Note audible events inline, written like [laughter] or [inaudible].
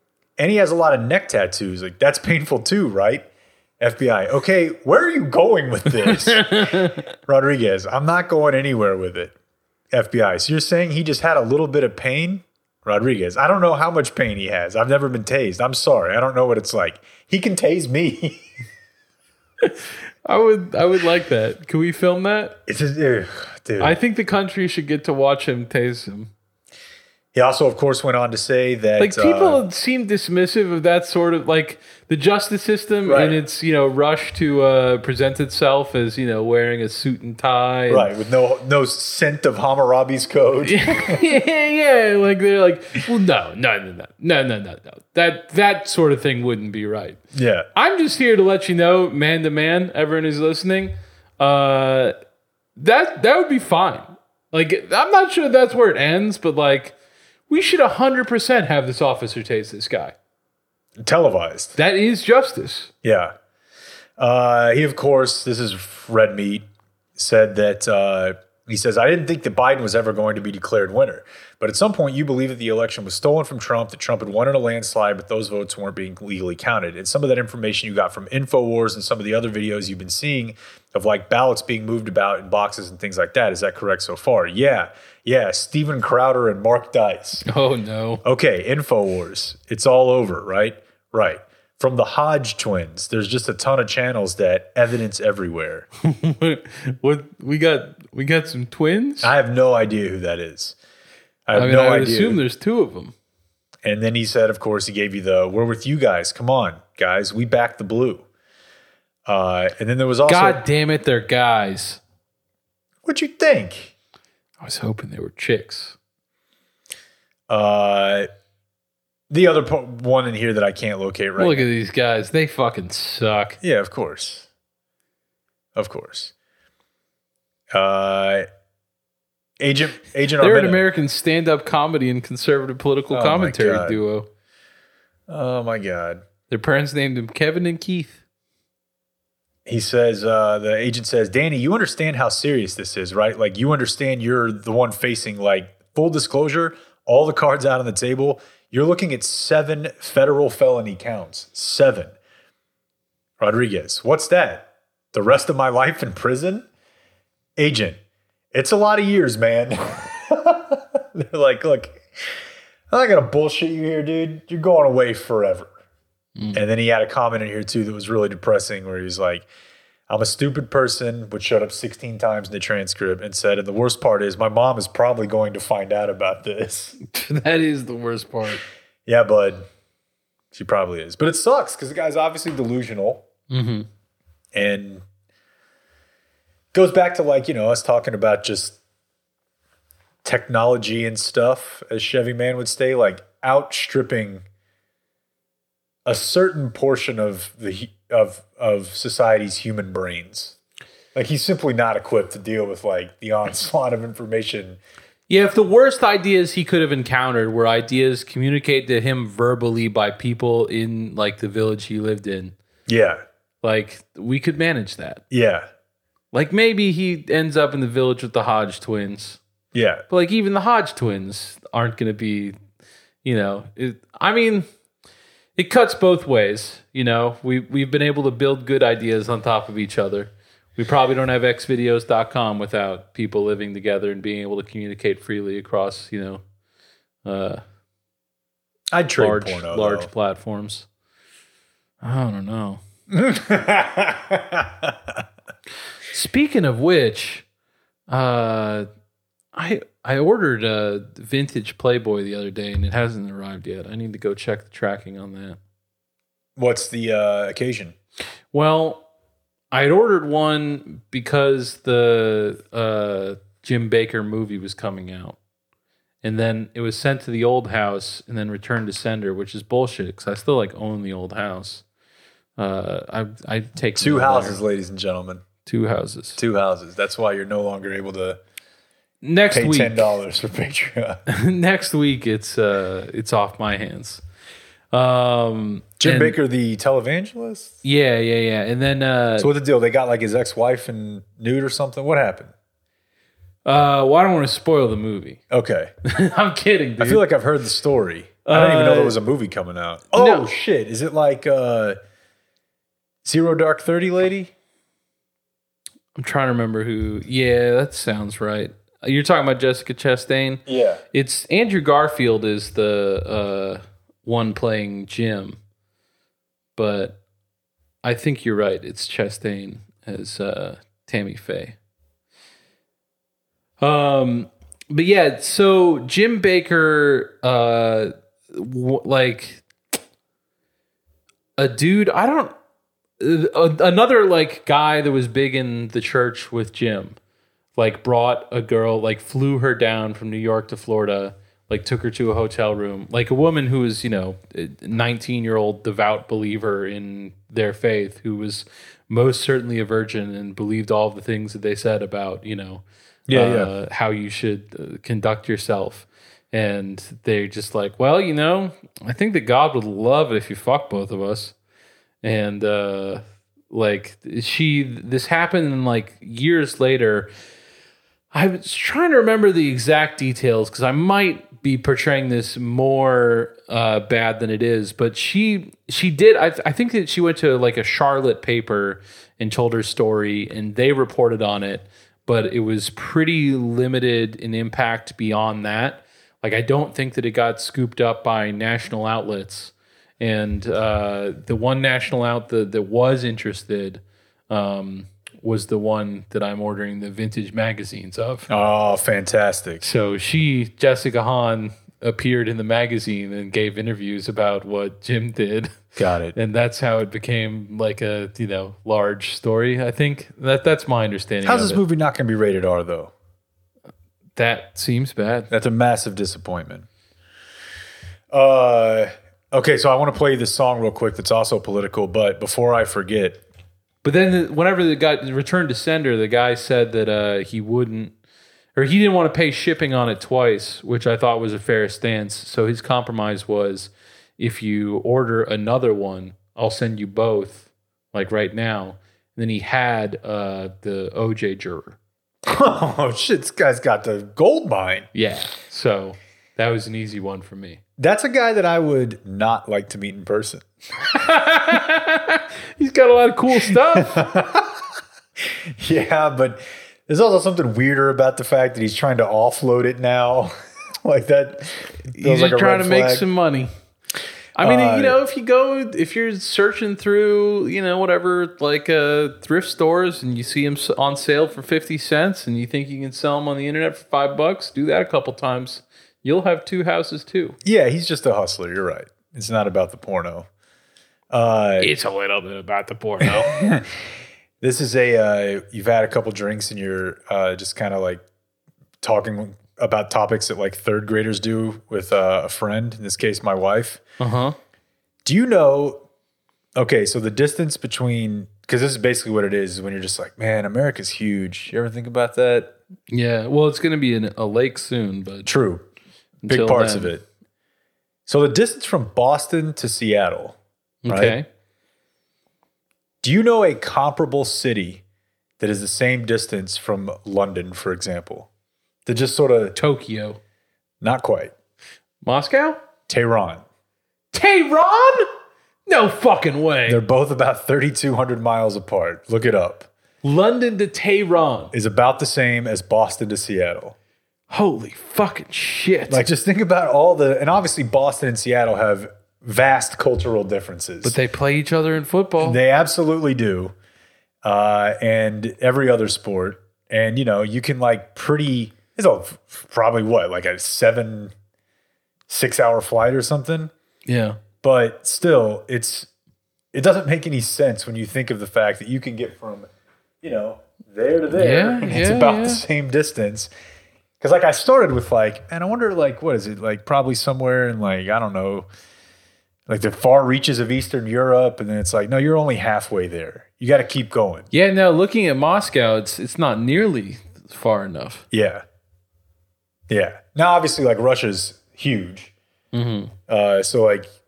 And he has a lot of neck tattoos. Like that's painful too, right? FBI, okay, where are you going with this? Rodriguez, I'm not going anywhere with it. FBI, so you're saying he just had a little bit of pain? Rodriguez, I don't know how much pain he has. I've never been tased. I'm sorry. I don't know what it's like. He can tase me. [laughs] I would, I would like that. Can we film that? it's just, ugh, dude. I think the country should get to watch him tase him. he also, of course, went on to say that Like uh, people seem dismissive of that sort of like the justice system Right. and its you know rush to uh, present itself as you know wearing a suit and tie. and- right with no no scent of Hammurabi's [laughs] code. yeah, yeah. Like they're like, well, no, no, no, no, no, no, no, no. That that sort of thing wouldn't be right. yeah, I'm just here to let you know, man to man, everyone who's listening, uh, that that would be fine. Like, I'm not sure that's where it ends, but like, we should 100% have this officer tase this guy. televised. That is justice. Yeah. Uh, he, of course, this is Red Meat, said that uh, he says, I didn't think that Biden was ever going to be declared winner. But at some point, you believe that the election was stolen from Trump, that Trump had won in a landslide, but those votes weren't being legally counted. And some of that information you got from InfoWars and some of the other videos you've been seeing of like ballots being moved about in boxes and things like that. Is that correct so far? Yeah. Yeah. Steven Crowder and Mark Dice. Oh, no. [laughs] Okay, InfoWars. It's all over, right? Right. From the Hodge twins, there's just a ton of channels that evidence everywhere. what, what we got? We got some twins. I, I have no idea who that is. I have mean, no I would idea. assume there's two of them. and then he said, of course, he gave you the we're with you guys. Come on, guys. We back the blue. Uh, and then there was also God damn it, they're guys. what you think? I was hoping they were chicks. Uh, the other po- one in here that I can't locate right Look now. at these guys. They fucking suck. Yeah, of course. Of course. Uh Agent Agent They're an Armenta. American stand-up comedy and conservative political Oh my commentary God. duo. Oh my god. Their parents named them Kevin and Keith. [laughs] He says uh the agent says, "Danny, you understand how serious this is, right? Like you understand you're the one facing like full disclosure, all the cards out on the table. You're looking at 7 federal felony counts. 7. Rodriguez, what's that? The rest of my life in prison? Agent, it's a lot of years, man. [laughs] They're like, look, I'm not gonna bullshit you here, dude. You're going away forever. And then he had a comment in here too that was really depressing, where he's like, "I'm a stupid person," which showed up 16 times in the transcript, and said, "And the worst part is, my mom is probably going to find out about this." [laughs] that is the worst part. yeah, bud, she probably is, but it sucks because the guy's obviously delusional, Mhm. and goes back to like you know us talking about just technology and stuff, as Chevy Man would say, like outstripping a certain portion of the hu- of of society's human brains. Like he's simply not equipped to deal with like the onslaught of information. Yeah, if the worst ideas he could have encountered were ideas communicated to him verbally by people in like the village he lived in, Yeah, like we could manage that. yeah. Like maybe he ends up in the village with the Hodge twins, Yeah. but like even the Hodge twins aren't going to be, you know. It, I mean, it cuts both ways. You know, we we've been able to build good ideas on top of each other. We probably don't have xvideos.com without people living together and being able to communicate freely across, you know, uh, I'd trade large porno. large though. platforms. I don't know. Speaking of which, uh, I I ordered a vintage Playboy the other day and it hasn't arrived yet. I need to go check the tracking on that. [laughs] What's the uh, occasion? Well, I had ordered one because the uh, Jim Baker movie was coming out. And then it was sent to the old house and then returned to sender, which is bullshit because I still like own the old house. Uh, I I take Two no houses, wire. ladies and gentlemen. two houses. Two houses. That's why you're no longer able to Next pay week, ten dollars for [laughs] Patreon. next week it's uh it's off my hands. Um, Jim and- Baker, the televangelist. Yeah, yeah, yeah. And then uh, So what the deal? They got like his ex-wife and nude or something. What happened? uh, well, I don't want to spoil the movie. [laughs] Okay, I'm kidding, dude. I feel like I've heard the story. I didn't even know there was a movie coming out. Oh no. shit! Is it like uh, Zero Dark Thirty lady? I'm trying to remember who. Yeah, that sounds right. You're talking about Jessica Chastain. Yeah. It's Andrew Garfield is the uh, one playing Jim, but I think you're right. It's Chastain as uh, Tammy Faye. Um, but yeah, so Jim Baker, uh, w- like a dude, I don't. Uh, another like guy that was big in the church with Jim like brought a girl, like flew her down from New York to Florida, like took her to a hotel room, like a woman who was, you know, a 19 year old devout believer in their faith, who was most certainly a virgin and believed all of the things that they said about, you know, Yeah, uh, how you should uh, conduct yourself. And they're just like, well, you know, I think that God would love it if you fuck both of us and uh like she this happened and like years later i was trying to remember the exact details because i might be portraying this more uh bad than it is but she she did I, I think that she went to like a charlotte paper and told her story and they reported on it but it was pretty limited in impact beyond that like i don't think that it got scooped up by national outlets and uh, the one national out that, that was interested um, was the one that I'm ordering the vintage magazines of. Oh, fantastic! So she, Jessica Hahn, appeared in the magazine and gave interviews about what Jim did. Got it. And that's how it became like a you know large story. I think that that's my understanding. How's of it. this movie not going to be rated R though? That seems bad. That's a massive disappointment. Uh, okay, so I want to play this song real quick. That's also political, but before I forget, [laughs] But then, the, whenever the guy returned to sender, the guy said that uh, he wouldn't, or he didn't want to pay shipping on it twice, which I thought was a fair stance. So his compromise was, if you order another one, I'll send you both, like right now. And then he had uh, the OJ juror. oh shit, this guy's got the gold mine. Yeah. So that was an easy one for me. [laughs] That's a guy that I would not like to meet in person. [laughs] He's got a lot of cool stuff. Yeah, but there's also something weirder about the fact that he's trying to offload it now. [laughs] like that. He's feels like just a trying red to make flag. some money. I mean, Uh, you know, if you go, if you're searching through, you know, whatever, like uh, thrift stores, and you see them on sale for fifty cents, and you think you can sell them on the internet for five bucks, do that a couple times, you'll have two houses too. Yeah, he's just a hustler. You're right. It's not about the porno. Uh, It's a little bit about the porno. [laughs] This is a uh, you've had a couple drinks and you're uh, just kind of like talking about topics that like third graders do with uh, a friend. In this case, my wife. uh huh. Do you know? Okay, so the distance between because this is basically what it is, is when you're just like, man, America's huge. You ever think about that? Yeah. Well, it's going to be in a lake soon, but True, big until parts then- of it. So the distance from Boston to Seattle. Okay. Do you know a comparable city that is the same distance from London, for example. That just sort of Tokyo, not quite. Moscow, Tehran. Tehran. No fucking way. They're both about 3,200 miles apart. Look it up. London to Tehran. Is about the same as Boston to Seattle. Holy fucking shit. Like, just think about all the, and obviously, Boston and Seattle have vast cultural differences. but they play each other in football. They absolutely do. Uh, and every other sport. And, you know, you can like pretty, it's a, probably what, like a seven, six hour flight or something. yeah. But still, it's, it doesn't make any sense when you think of the fact that you can get from, you know, there to there. Yeah, and [laughs] it's yeah, about yeah. the same distance. Cause like I started with like, and I wonder like, what is it? Like probably somewhere in like, I don't know, like the far reaches of Eastern Europe, and then it's like, no, you're only halfway there. You got to keep going. Yeah, no, looking at Moscow, it's it's not nearly far enough. Yeah, yeah. Now, obviously, like Russia's huge, uh, so like